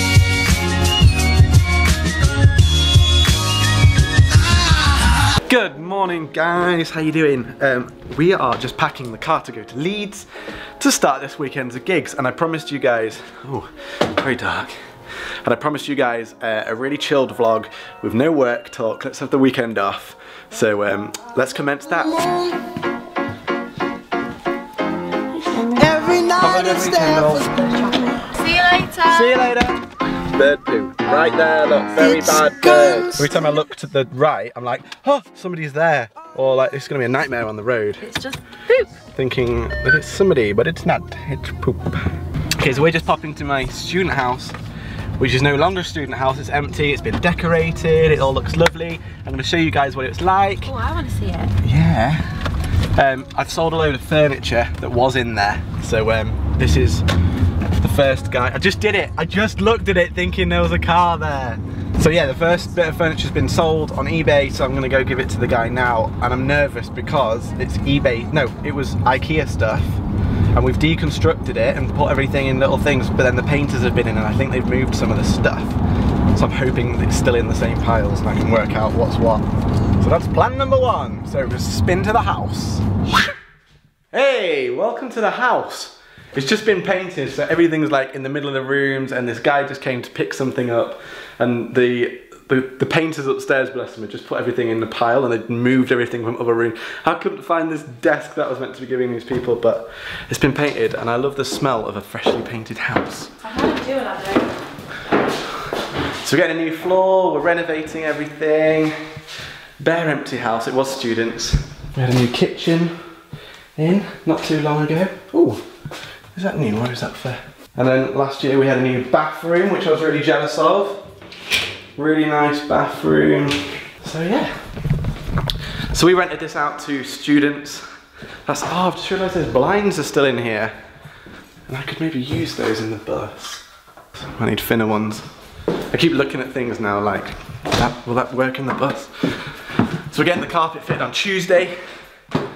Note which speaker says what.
Speaker 1: Good morning guys, how you doing? Um, we are just packing the car to go to Leeds to start this weekend's gigs and I promised you guys, oh, very dark, and I promised you guys uh, a really chilled vlog with no work talk, let's have the weekend off. So um, let's commence that.
Speaker 2: Every night
Speaker 1: Have a good
Speaker 2: it's
Speaker 1: weekend,
Speaker 2: there
Speaker 3: See you later.
Speaker 1: See you later. Bird poo, right there, look, very bad birds. Every time I look to the right, I'm like, oh, somebody's there. Or like, it's gonna be a nightmare on the road.
Speaker 3: It's just poop.
Speaker 1: thinking that it's somebody, but it's not. It's poop. Okay, so we're just popping to my student house, which is no longer a student house. It's empty. It's been decorated. It all looks lovely. I'm going to show you guys what it's like.
Speaker 3: Oh, I want to see it.
Speaker 1: Yeah. Um, I've sold a load of furniture that was in there. So um, this is the first guy. I just did it. I just looked at it thinking there was a car there. So yeah, the first bit of furniture's been sold on eBay, so I'm gonna go give it to the guy now. And I'm nervous because it's eBay, no, it was IKEA stuff. And we've deconstructed it and put everything in little things, but then the painters have been in and I think they've moved some of the stuff. So I'm hoping it's still in the same piles and I can work out what's what. So that's plan number one. So just spin to the house. Hey, welcome to the house. It's just been painted, so everything's like in the middle of the rooms, and this guy just came to pick something up, and the the, the painters upstairs, bless them, had just put everything in the pile and they'd moved everything from other rooms. I couldn't find this desk that I was meant to be giving these people, but it's been painted, and I love the smell of a freshly painted house.
Speaker 3: I want to do it,
Speaker 1: So we're getting a new floor, we're renovating everything. Bare empty house, it was students. We had a new kitchen in not too long ago. Oh, is that new or is that fair? And then last year we had a new bathroom, which I was really jealous of. Really nice bathroom. So yeah. So we rented this out to students. That's, oh, I've just realised those blinds are still in here. And I could maybe use those in the bus. I need thinner ones. I keep looking at things now like, will that, will that work in the bus? So we're getting the carpet fitted on Tuesday.